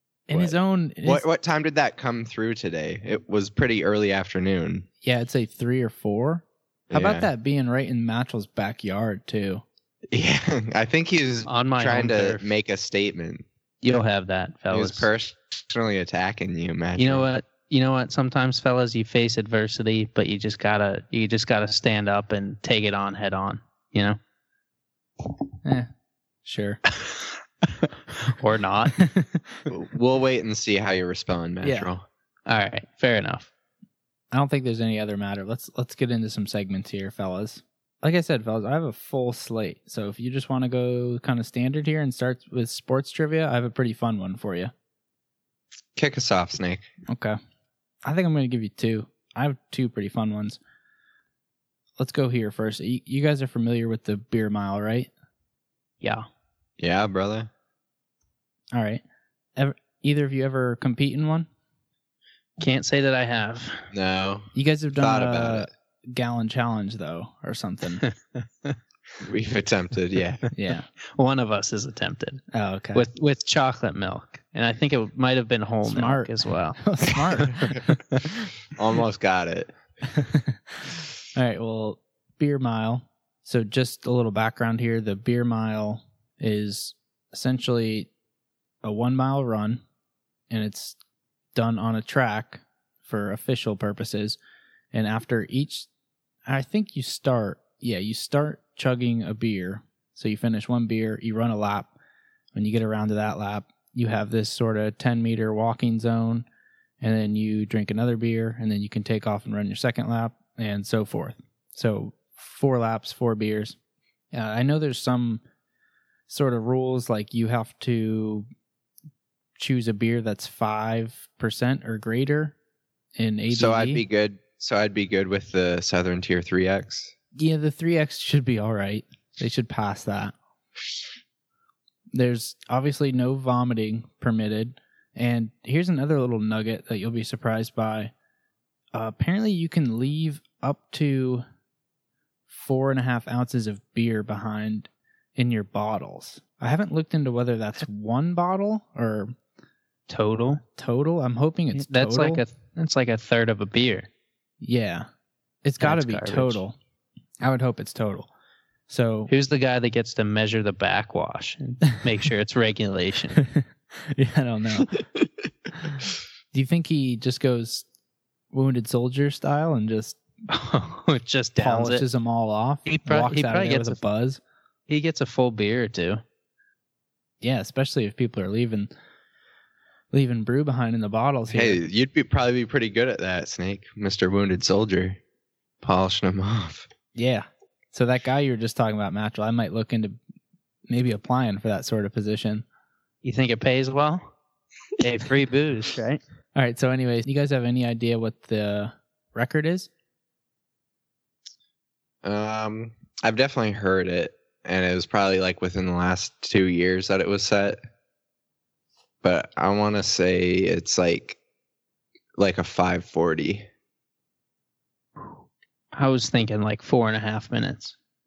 in his own in what his- what time did that come through today? It was pretty early afternoon. yeah i'd say three or four how Yeah. about that being right in matchell's backyard too Yeah. I think he was On my trying home to turf. make a statement. You'll have that, He was fellas. pers- personally attacking you, Matt. You know what? You know what? Sometimes, fellas, you face adversity, but you just gotta you just gotta stand up and take it on head on. You know, Sure. or not. We'll wait and see how you respond, Matt. Yeah. All right, fair enough. I don't think there's any other matter. Let's let's get into some segments here, fellas. Like I said, fellas, I have a full slate. So if you just want to go kind of standard here and start with sports trivia, I have a pretty fun one for you. Kick us off, Snake. Okay. I think I'm going to give you two. I have two pretty fun ones. Let's go here first. You, you guys are familiar with the beer mile, right? Yeah. Yeah, brother. All right. Ever, either of you ever compete in one? Can't say that I have. No, You guys have done Thought a about gallon challenge though, or something. we've attempted. Yeah, yeah. One of us is attempted Oh, okay. with with chocolate milk, and I think it might have been whole Smart. milk as well. Smart. almost got it. All right. Well, Beer Mile. So, just a little background here. The Beer Mile is essentially a one mile run, and it's done on a track for official purposes. And after each, I think you start, yeah, you start chugging a beer. So, you finish one beer, you run a lap. When you get around to that lap, you have this sort of 10 meter walking zone and then you drink another beer, and then you can take off and run your second lap, and so forth. So four laps, four beers. Uh, I know there's some sort of rules like you have to choose a beer that's five percent or greater in E. ABV. So I'd be good. So I'd be good with the Southern Tier Three X. yeah, the three X should be all right. They should pass that. There's obviously no vomiting permitted. And here's another little nugget that you'll be surprised by. Uh, apparently, you can leave up to four and a half ounces of beer behind in your bottles. I haven't looked into whether that's one bottle or Total. total. I'm hoping it's that's total. like a that's like a third of a beer. yeah. It's got to That's be garbage. total. I would hope it's total. So Who's the guy that gets to measure the backwash and make sure it's regulation? yeah, I don't know. Do you think he just goes wounded soldier style and just Oh, It just downs it. polishes them all off? He prob- walks he out of probably there gets with a a- buzz. He gets a full beer or two. Yeah, especially if people are leaving leaving brew behind in the bottles here. Hey, you'd be probably be pretty good at that, Snake, Mister Wounded Soldier, polishing them off. Yeah. So that guy you were just talking about, Matchell, I might look into maybe applying for that sort of position. You think it pays well? hey, free booze, right? All right. So, anyways, you guys have any idea what the record is? Um, I've definitely heard it, and it was probably like within the last two years that it was set. But I want to say it's like, like a five forty. I was thinking like four and a half minutes.